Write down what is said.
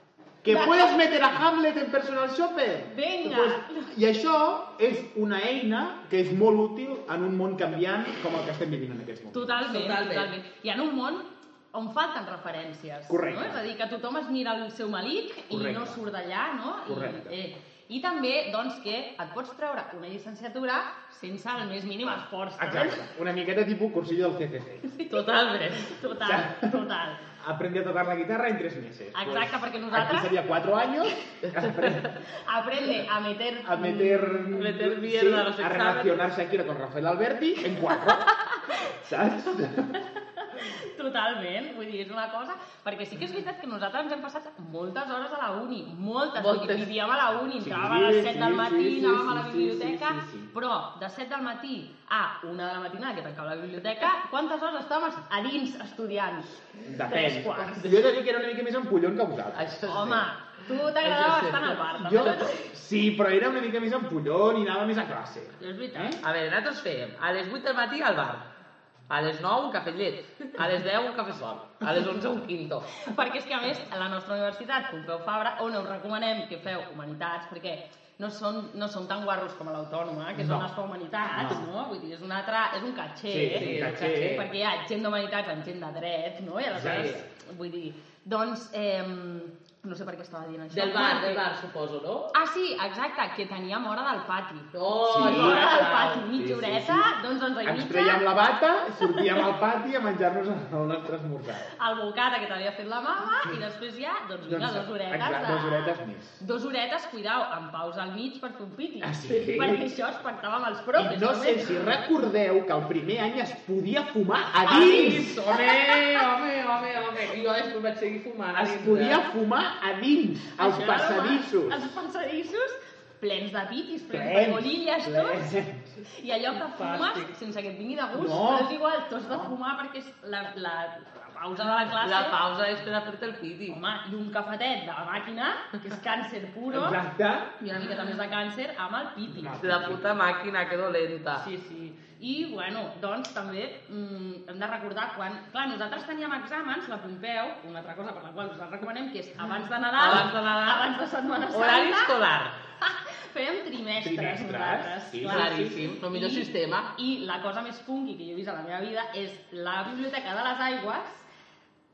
que Va. puedes meter a Hamlet en personal shopper. Venga. I això és una eina que és molt útil en un món canviant com el que estem vivint en aquests moments. Totalment, Totalment. totalment, totalment. I en un món on falten referències. Correcte. No? És a dir, que tothom es mira el seu malic i Correcte. no surt d'allà, no? Correcte. I, eh, I també, doncs, que et pots treure una llicenciatura sense el més mínim esforç. Exacte, una miqueta tipus cursillo del CCC. Totalment. Total, total. Aprendí a tocar la guitarra en tres meses. Exacte, perquè nosaltres- Aquí seria cuatro años, aprende Aprende a meter... a meter... meter mierda a los a exámenes. relacionarse aquí con Rafael Alberti en cuatro. ¿Sabes? Totalment, vull dir, és una cosa... Perquè sí que és veritat que nosaltres ens hem passat moltes hores a la uni, moltes, moltes. Moltes. vivíem a la uni, Sí, entràvem a les 7 sí, del sí, matí, sí, anàvem a la sí, sí, biblioteca, sí, sí, sí. però de 7 del matí a 1 de la matinada que tancava la biblioteca, quantes hores estàvem a dins estudiant? Tres Depèn. quarts. Jo he de dir que era una mica més empollon que vosaltres. Això és Home, bé. tu t'agradava Això sí. bastant el bar, també. Jo, sí, però era una mica més empollon i anava més a classe. Jo... És veritat. A veure, nosaltres fèiem a les 8 del matí al bar, a les 9 un cafè amb llet, a les 10 un cafè sol, a les 11 un quinto. Perquè és que, a més, a la nostra universitat, Pompeu Fabra, on us recomanem que feu humanitats, perquè no són, no són tan guarros com a l'Autònoma, que és No. on es fa humanitats, no. Vull dir, és un altre... És un catxer, Sí, és un eh? catxer. Perquè hi ha gent d'humanitats amb gent de dret, no? I aleshores, vull dir... Doncs, eh, no sé per què estava dient això. Del bar, eh? Bueno, del que- bar, suposo, no? Ah, sí, exacte, que teníem hora del pati. Oh, Sí. Hora del pati, Sí, sí, mitja horeta, sí. doncs onze i Ens mitja, traiem la bata, sortíem al pati a menjar-nos el nostre esmorzar. el bocata que t'havia fet la mama, i després ja, doncs vinga, Doncs, dues horetes exacte, de... dues horetes més. Dos horetes, cuidao, amb paus al mig per fer un piti. Ah, sí? Perquè això es pactava amb els I propis. no sé si recordeu que el primer any es podia fumar a dins. Home, Eh, home, home, home. I jo després vaig seguir fumant. Es podia fumar a dins, als eh? Això era lo passadissos. más. Els passadissos plens de pitis, plens de Plens, bolilles, plens. tots. I allò que fumes, sense que et vingui de gust, No. però és igual, t'has de fumar perquè és la, la, la pausa de la classe. La pausa és per a fer-te el piti. Home, i un cafetet de la màquina, que és càncer puro, Exacte. i una miqueta més de càncer, amb el piti. La puta màquina, que dolenta. Sí, sí. I, bueno, doncs també mm, hem de recordar quan... Clar, nosaltres teníem exàmens, la Pompeu, una altra cosa per la qual nosaltres recomanem, que és abans de Nadal, Abans de Nadal. abans de Setmana Santa... Horari escolar. Fèiem trimestres, Trimestres, nosaltres. sí, claríssim. El millor I- sistema. I la cosa més funky que jo he vist a la meva vida és la Biblioteca de les Aigües